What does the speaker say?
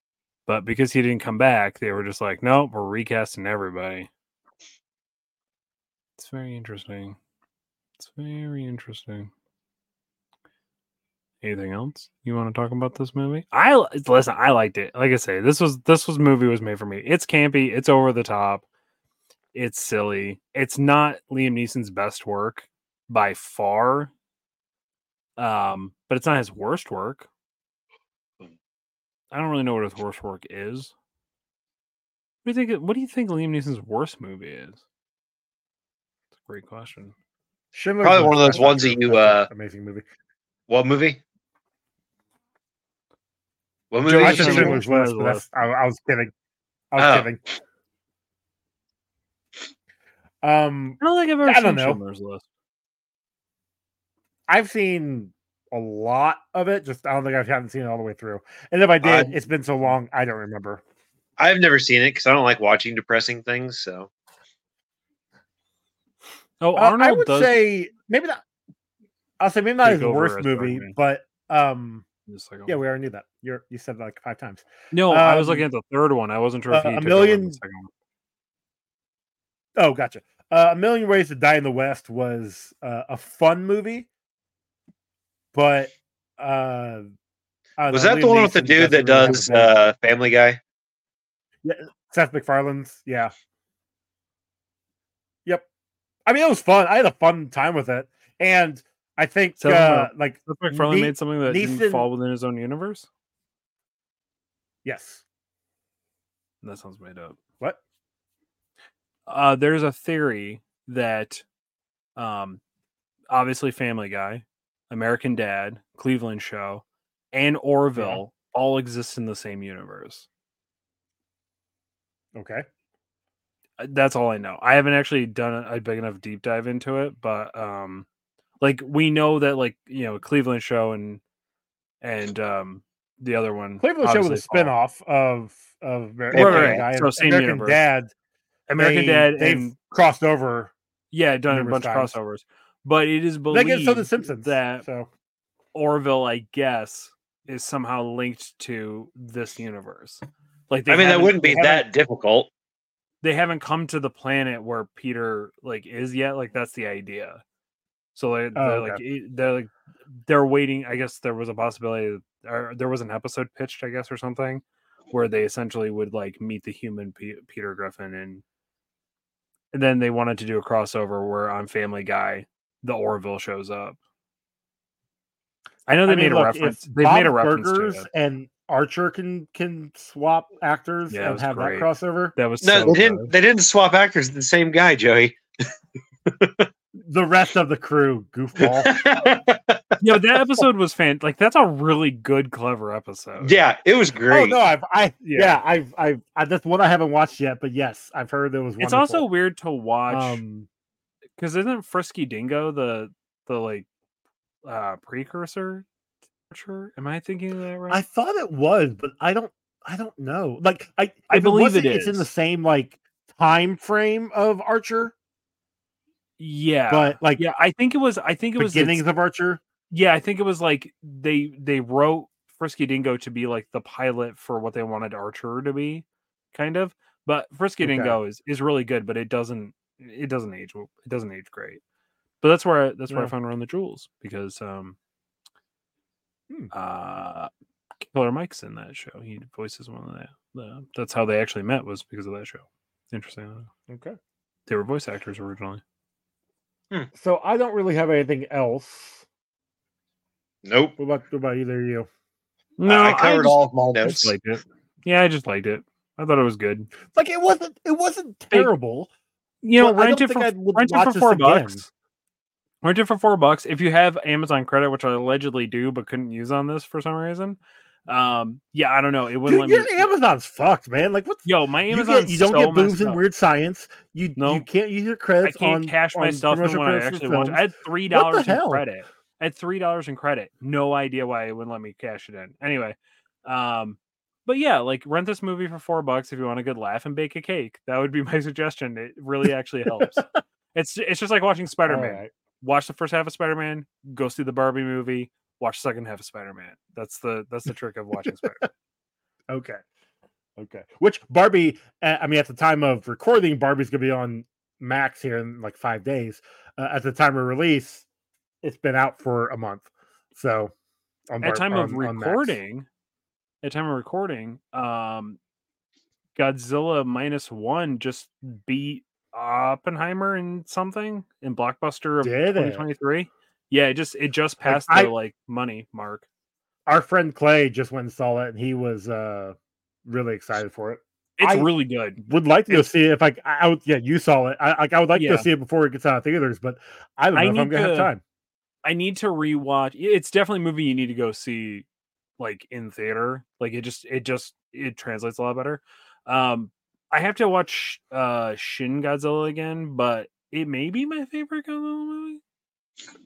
But because he didn't come back, they were just like, nope, we're recasting everybody. It's very interesting. It's very interesting. Anything else you want to talk about this movie? I listen. I liked it. Like I say, this was this was movie was made for me. It's campy. It's over the top. It's silly. It's not Liam Neeson's best work by far. Um, but it's not his worst work. I don't really know what his worst work is. What do you think? What do you think Liam Neeson's worst movie is? It's a great question. Schindler's Probably one of those I'm ones that you, uh, amazing movie. what movie? What movie? I did said you? Schindler's Schindler's List. List, I, I was kidding. I was Oh. kidding. Um, I don't think I've ever I seen don't know. Schindler's List. I've seen a lot of it. Just I don't think I haven't seen it all the way through. And if I did, I- it's been so long I don't remember. I've never seen it because I don't like watching depressing things. So Oh, Uh, Arnold I would does. say maybe not. I'll say maybe not Take his worst movie, but um, just like, yeah, we already knew that. You're you said it like five times. no, I was um, looking at the third one. I wasn't sure if uh, he a took million- the second one. Oh, gotcha. Uh, a Million Ways to Die in the West was uh, a fun movie, but uh, was know, that the Liam one with the dude that doesn't really have does a big- uh, Family Guy? Yeah, Seth MacFarlane's? Yeah. I mean, it was fun. I had a fun time with it, and I think Seth uh, like Seth MacFarlane Ne- made something that didn't fall within his own universe. yes. That sounds made up. What? Uh, there's a theory that, um, obviously Family Guy, American Dad, Cleveland Show, and Orville all exist in the same universe. Okay. Uh, That's all I know. I haven't actually done a, a big enough deep dive into it, but um, like we know that like you know Cleveland Show and and um the other one Cleveland Show was a obviously fall. spin-off of of Amer- Right, American right. Guy, So same American universe. Dad. American they- Dad they've and crossed over. yeah, done a bunch times. of crossovers. But it is They believed get so the Simpsons. that so Orville, I guess, is somehow linked to this universe. Like they I mean, that wouldn't be that difficult. They haven't come to the planet where Peter like is yet. Like that's the idea. So oh, they're, they're Oh, like okay. e- they're like they're waiting. I guess there was a possibility, or there was an episode pitched, I guess, or something, where they essentially would like meet the human Pe- Peter Griffin, and and then they wanted to do a crossover where on Family Guy, the Orville shows up. I know they I mean, made a reference. They've made a reference Burgers to it. and Archer can can swap actors Yeah, and have great. that crossover. That was No, so they didn't. They didn't swap actors. The same guy, Joey. The rest of the crew, goofball. yeah, that episode was fan. Like that's a really good, clever episode. yeah, it was great. oh great. no, I've I Yeah. yeah, I've I've I, that's one I haven't watched yet, but yes, I've heard it was. it's also weird to watch um because isn't Frisky Dingo the the like uh precursor? Archer? Am I thinking of that right? I thought it was, but I don't I don't know. Like I I believe wasn't, it It's in the same like time frame of Archer, yeah, but like yeah, I think it was. I think it was. beginnings of Archer. Yeah, I think it was like they they wrote Frisky Dingo to be like the pilot for what they wanted Archer to be, kind of. But Frisky Okay. Dingo is is really good, but it doesn't it doesn't age well- it doesn't age great. But that's where I, that's where I found Run the Jewels because um Hmm. uh Killer Mike's in that show. He voices one of the, the that's how they actually met was because of that show. Interesting. Okay. They were voice actors originally. So I don't really have anything else. Nope. What about, what about either of you? No, I covered just- all of my I notes. liked it. Yeah, I just liked it. I thought it was good. Like it wasn't it wasn't terrible. You know, rent it for rent it for this four again. bucks. Rent it for four bucks. If you have Amazon credit, which I allegedly do, but couldn't use on this for some reason. Um, yeah, I don't know. It wouldn't Dude, let me. Amazon's fucked, man. Like what? Yo, my You, Amazon. get, you don't get boobs and weird science. You No. you can't use your credit. I can't on cash my stuff when I actually watch. it. I had three dollars in credit. I had three dollars in credit. No idea why it wouldn't let me cash it in. Anyway, um, but yeah, like rent this movie for four bucks if you want a good laugh and bake a cake. That would be my suggestion. It really actually helps. it's it's just like watching Spider Man. Alright. Watch the first half of Spider Man, go see the Barbie movie, watch the second half of Spider Man. That's the that's the trick of watching Spider. Man. Okay. Okay. Which Barbie? uh, I mean, at the time of recording, Barbie's gonna be on Max here in like five days. Uh, at the time of release, it's been out for a month. So, on At time of on- Max. recording, at time of recording, um, Godzilla minus one just beat Oppenheimer and something in Blockbuster of Did it? 2023. Yeah, it just it just passed I- the like money mark. our friend Clay just went and saw it, and he was uh really excited for it. It's I- really good. Would like to go see it if I, I I would. Yeah, you saw it. I like. I would like to go see it before it gets out of theaters, but I don't I know if I'm gonna have time. I need to rewatch. It's definitely a movie you need to go see, like in theater. Like it just it just it translates a lot better. Um, I have to watch uh Shin Godzilla again, but it may be my favorite Godzilla movie.